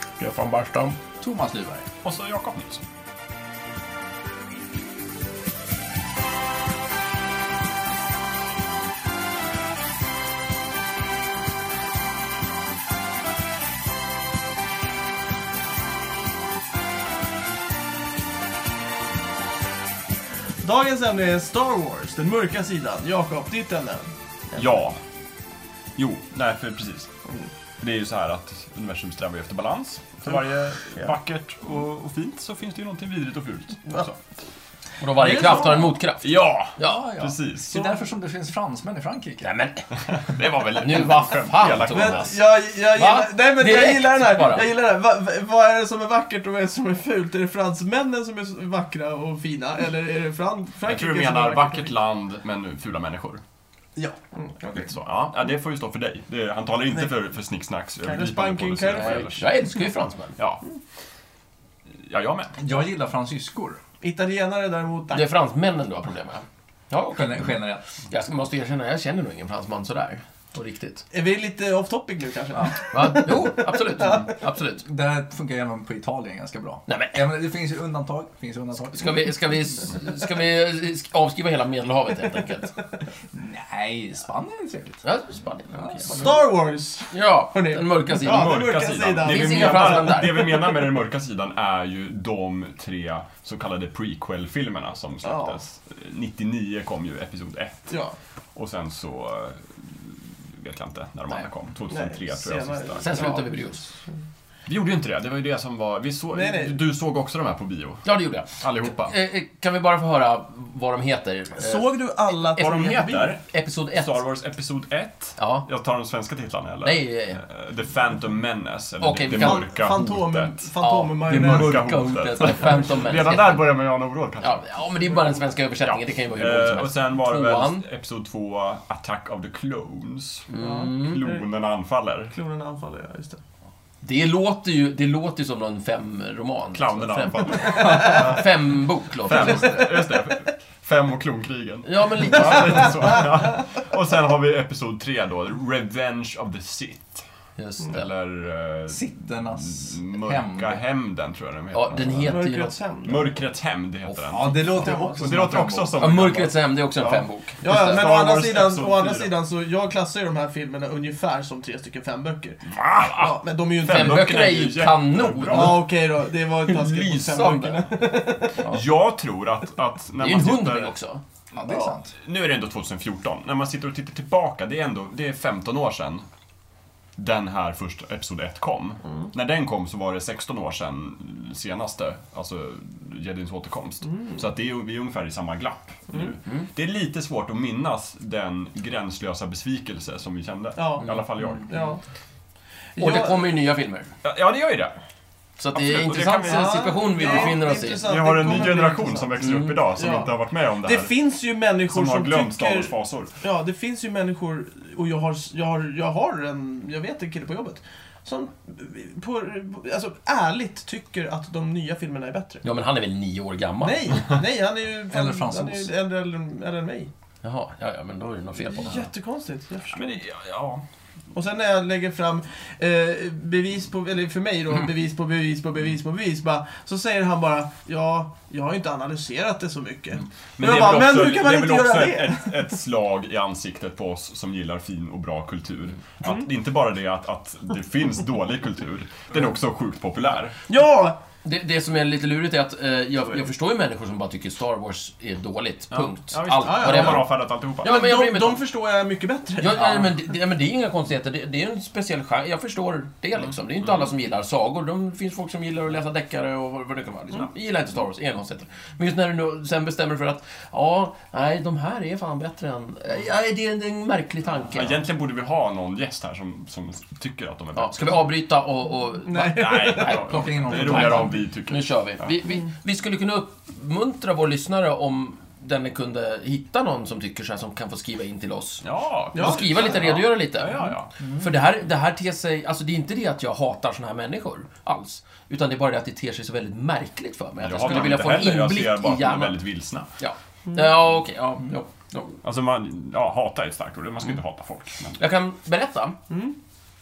Stefan Barstam. Thomas Lyberg. Och så Jakob Nilsson. Dagens ämne är Star Wars, den mörka sidan. Jakob, ditt ämne. Ja. Jo, nej för precis. Det är ju så här att universum strävar ju efter balans. För varje vackert och, och fint så finns det ju någonting vidrigt och fult. också. Och då varje Det är kraft så. har en motkraft. Ja, Ja, ja. precis. Så- Så, Det är därför som det finns fransmän i Frankrike. men, det var väl... Nu vad fan Elakt. Men Thomas. jag, jag, gillar, nej, men jag Direkt gillar den här. bara. Jag gillar den. Va, va, vad är det som är vackert och vad är det som är fult? Är det fransmännen som är så vackra och fina? Eller är det Fran Frankrike Jag tror du som är menar vackert land men fula människor. Mm, Ja. Lite så. Ja, ja, det får ju stå för dig. Det, han talar inte för, för snicksnacks spanking, policy kind of eller- Jag älskar ju fransmän. Ja. ja, jag med. Jag gillar fransyskor. Italienare däremot, Det är nej. fransmännen du har problem med. Ja, okej. Gener- Generellt. Jag ska- måste erkänna, jag känner nog ingen fransman sådär. På riktigt. Är vi lite off topic nu kanske? Va? Jo, absolut. Absolut. Det här funkar även på Italien ganska bra. Nej, men- Ja, men det finns ju undantag. Det finns ju undantag. Ska vi, ska vi, ska vi avskriva hela Medelhavet helt enkelt? Nej, Spanien är trevligt. Ja, Spanien. okej. Star Wars! Ja, Hörni. den mörka Ja, sidan. den mörka sidan. Det, Finns vi inga fransmän menar, där. det vi menar med den mörka sidan är ju de tre så kallade prequel-filmerna som släpptes. 99 kom ju episod 1 Ja. och sen så eh, vet jag inte när de Nej. andra kom. 2003 Nej, tror jag senare. sista. Sen slutar Ja. vi bry oss. Vi gjorde ju inte det, det var ju det som var... Vi såg, Nej, nej. Du såg också de här på bio, Ja, det gjorde jag. allihopa. Eh, eh, Kan vi bara få höra vad de heter? Eh, Såg du alla Vad de tre heter? filmer? Episod 1. Star Wars Episod 1. Ja. Jag tar de svenska titlarna eller? Nej, eh, Eh, The Phantom Menace, eller Okej, det, vi det kan- mörka Fantomen, hotet. Fantomen Det Marinette. mörka mörka hotet. hotet. med 15 människor. Redan där börjar man ju ana oro kanske. Ja, ja, men det är bara den svenska översättningen. Det kan ju vara hur långt Eh, som och helst. sen var det Tvåan. väl Episod 2, Attack of the Clones. Mm. Klonerna anfaller. Klonerna anfaller, ja just det. Det låter ju, det låter ju som någon femroman. Clownerna Fem, anfaller. fem bok låter Fem, det. just det. Fem och klonkrigen. Ja, men lite Ja, lite så. Ja. Och sen har vi Episod 3 då, Revenge of the Sith. Just det. Eller eh, Sitternas hem. Mm, Mörka hämnden tror jag den heter. Ja, den heter ju Mörkrets något... hämn. Mörkrets hämnd heter den. Ja, det låter också Och som det en låter fem också bok. som... Ja, Mörkrets hämnd, det är också en fembok. Ja, ja, men å Star andra, Wars sidan, Episod å andra fyra. sidan så, jag klassar ju de här filmerna ungefär som tre stycken femböcker. Va? Ja, men de är ju inte... Fem- Femböckerna är ju jättebra. kanon. Ja, okej då. Det var taskigt mot femböckerna. Lysande. Jag tror att, att Det när är ju en man hund tittar... med också. Ja, det är sant. Nu är det ändå 2014. När man sitter och tittar tillbaka, det är ändå det är 15 år sedan den här första Episod 1 kom. Mm. När den kom så var det 16 år sedan senaste, alltså Jedins återkomst. Mm. Så att det är, vi är ungefär i samma glapp nu. Det är lite svårt att minnas den gränslösa besvikelse som vi kände. Ja. Mm. I alla fall jag. Ja. Och det Jag- kommer ju nya filmer. Ja, det gör ju det. Så att det är Absolut, och en det intressant kan vi- situation vi Ja, befinner det är oss i. intressant. Vi har det en ny kommer bli generation intressant. Mm. som växer upp idag som Ja. inte har varit med om det här. Det finns ju människor som har som glömt Star tycker... Wars fasor. Ja, det finns ju människor, och jag har, jag har, jag har en, jag vet en kille på jobbet, som på, alltså, ärligt tycker att de nya filmerna är bättre. Ja, men han är väl nio år gammal? Nej, nej, han är ju, Eller fransos. han är ju äldre, än- äldre än mig. Jaha, ja, ja, men då är det något fel på honom. Jättekonstigt. Jag förstår. Men det, ja, ja. Och sen när jag lägger fram eh, bevis på, eller för mig då, Mm. bevis på bevis på bevis på bevis, bara, så säger han bara ja, jag har ju inte analyserat det så mycket. Men, Mm. Men jag det är väl bara, men också, hur kan man det är inte väl göra också det? ett, ett, ett slag i ansiktet på oss som gillar fin och bra kultur. Mm. Att, det är inte bara det att, att det finns dålig kultur, den är också sjukt populär. Ja! Det, det som är lite lurigt är att eh, jag, jag förstår ju människor som bara tycker Star Wars är dåligt. Punkt. Ja, visst. Allt. Ja, ja, vad det De har var. avfärdat alltihopa. Ja, men jag bryr de, mig de inte. förstår jag mycket bättre. Ja, nej, men, det, ja, men det är inga konstigheter. Det, det är en speciell genre. Jag förstår det liksom. Det är inte alla som gillar sagor. De det finns folk som gillar att läsa deckare och vad vad det kan vara. Liksom. Jag gillar inte Star Wars, inga konstigheter. Men just när du nu sen bestämmer dig för att, ja, nej, de här är fan bättre än... Nej, det är en, det är en märklig Ja, tanke. Egentligen borde vi ha någon gäst här som, som tycker att de är bra. Ja, ska vi avbryta och... och Nej. Nej, nej, Plocka in någon det är från roligare Thailand. om vi Nu tycker. kör vi. Vi, vi. vi skulle kunna uppmuntra vår lyssnare om denne kunde hitta någon som tycker så här som kan få skriva in till oss. Ja, Ja. Och skriva lite, redogöra lite. Mm. Ja, ja, ja. För det här, det här ter sig, alltså det är inte det att jag hatar såna här människor alls. Utan det är bara det att det ter sig så väldigt märkligt för mig. Att jag, Jag har skulle väl vilja inte få en heller, jag inblick ser bara i att de är hjärnan. väldigt vilsna. Ja, ja okej. ja, ja. Alltså man, ja, hata är ett starkt ord. Man ska Mm. inte hata folk. Men, Jag kan berätta